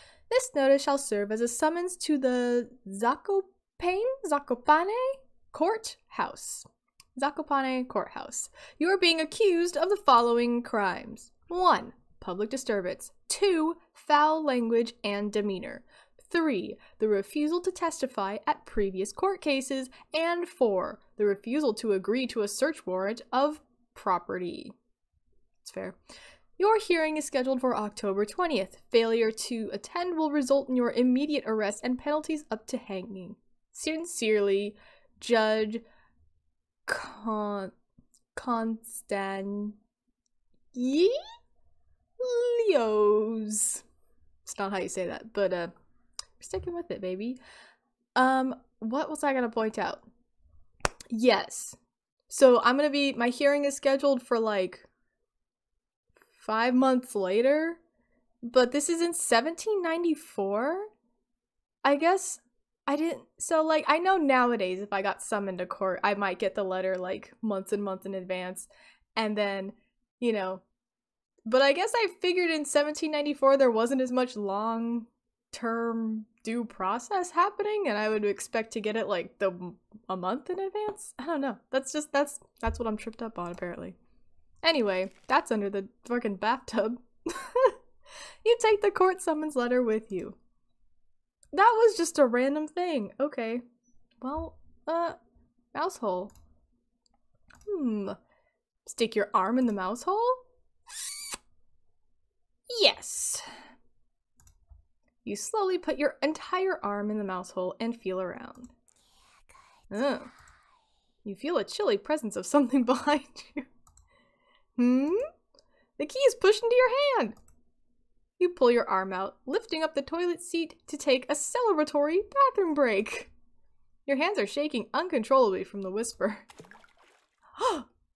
This notice shall serve as a summons to the Zakopane, Zakopane Courthouse. Zakopane Courthouse. You are being accused of the following crimes 1. Public disturbance. 2. Foul language and demeanor. 3. The refusal to testify at previous court cases. And 4. The refusal to agree to a search warrant of property. It's fair. Your hearing is scheduled for October 20th. Failure to attend will result in your immediate arrest and penalties up to hanging. Sincerely, Judge Con Constant Leos. It's not how you say that, but uh sticking with it, baby. Um, what was I gonna point out? Yes. So I'm gonna be my hearing is scheduled for like five months later, but this is in 1794. I guess I didn't. So, like, I know nowadays if I got summoned to court, I might get the letter like months and months in advance. And then, you know, but I guess I figured in 1794 there wasn't as much long term due process happening and I would expect to get it like the a month in advance. I don't know. That's just that's that's what I'm tripped up on apparently. Anyway, that's under the fucking bathtub. you take the court summons letter with you. That was just a random thing. Okay. Well, uh, mouse hole. Hmm. Stick your arm in the mouse hole? Yes. You slowly put your entire arm in the mouse hole and feel around. Oh. You feel a chilly presence of something behind you. Hmm? The key is pushed into your hand. You pull your arm out, lifting up the toilet seat to take a celebratory bathroom break. Your hands are shaking uncontrollably from the whisper.